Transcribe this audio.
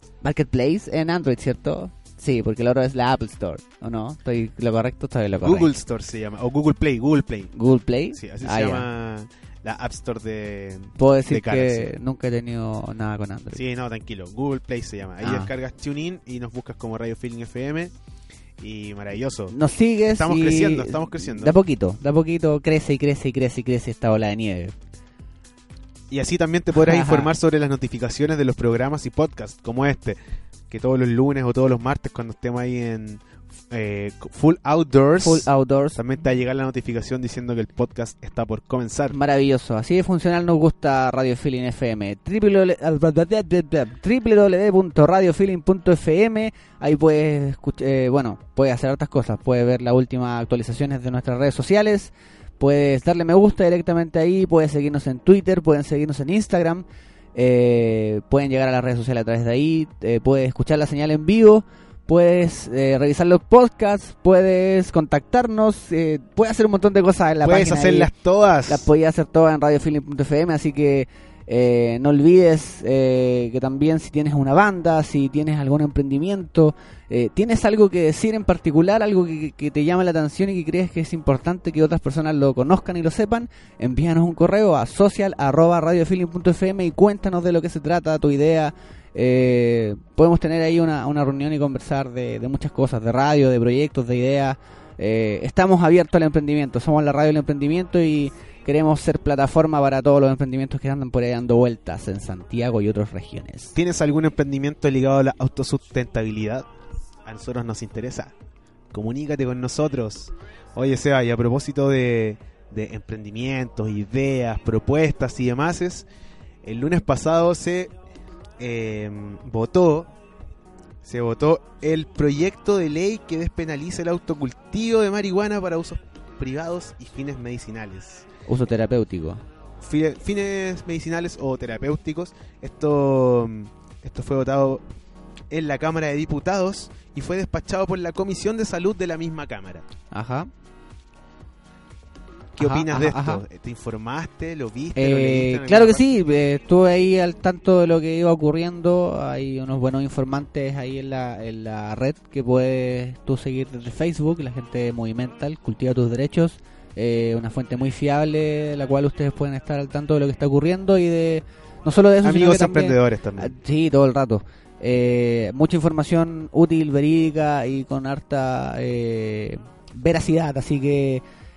Marketplace en Android, ¿cierto? Sí, porque el otro es la Apple Store, ¿o no? ¿Estoy lo correcto? Estoy lo correcto. Google Store se llama. O Google Play, Google Play. Google Play. Sí, así Ah, se llama la App Store de... Puedo decir de que nunca he tenido nada con Android. Sí, no, tranquilo. Google Play se llama. Ahí Ah. descargas TuneIn y nos buscas como Radio Feeling FM. Y maravilloso. Nos sigues Estamos y creciendo, estamos creciendo. De a poquito, de a poquito crece y crece y crece y crece esta ola de nieve. Y así también te podrás Ajá. informar sobre las notificaciones de los programas y podcasts como este, que todos los lunes o todos los martes cuando estemos ahí en eh, Full Outdoors. Full Outdoors. También te va a llegar la notificación diciendo que el podcast está por comenzar. Maravilloso, así de funcional nos gusta Radio Feeling FM. www.radiofeeling.fm Ahí puedes, escuch- eh, bueno, puedes hacer otras cosas. Puedes ver las últimas actualizaciones de nuestras redes sociales. Puedes darle me gusta directamente ahí. Puedes seguirnos en Twitter. Pueden seguirnos en Instagram. Eh, pueden llegar a las redes sociales a través de ahí. eh, puedes escuchar la señal en vivo. Puedes eh, revisar los podcasts. Puedes contactarnos. eh, puedes hacer un montón de cosas en la Puedes página. ahí. hacerlas todas. Las podías hacer todas en radiofeeling.fm, así que eh, no olvides eh, que también si tienes una banda, si tienes algún emprendimiento, eh, tienes algo que decir en particular, algo que, que te llama la atención y que crees que es importante que otras personas lo conozcan y lo sepan, envíanos un correo a social@radiofeeling.fm y cuéntanos de lo que se trata, tu idea. Eh, podemos tener ahí una, una reunión y conversar de, de muchas cosas, de radio, de proyectos, de ideas. Eh, estamos abiertos al emprendimiento, somos la radio del emprendimiento y queremos ser plataforma para todos los emprendimientos que andan por ahí dando vueltas en Santiago y otras regiones. ¿Tienes algún emprendimiento ligado a la autosustentabilidad? A nosotros nos interesa. Comunícate con nosotros. Oye, Seba, y a propósito de, emprendimientos, ideas, propuestas y demás, el lunes pasado se eh, votó se votó el proyecto de ley que despenaliza el autocultivo de marihuana para usos privados y fines medicinales. Uso terapéutico. Fi- fines medicinales o terapéuticos. Esto, esto fue votado en la Cámara de Diputados y fue despachado por la Comisión de Salud de la misma Cámara. Ajá. ¿Qué Ajá, opinas de esto? ajá. ¿Te informaste? ¿Lo viste? ¿Lo Eh, leíste claro que sí, eh, estuve ahí al tanto de lo que iba ocurriendo. Hay unos buenos informantes ahí en la, en la red que puedes tú seguir desde Facebook, la gente de Movimental, Cultiva tus Derechos. Eh, una fuente muy fiable de la cual ustedes pueden estar al tanto de lo que está ocurriendo y de no solo de eso, sino Amigos que también- emprendedores Ah, también. Sí, todo el rato. Eh, mucha información útil, verídica y con harta eh, veracidad, así que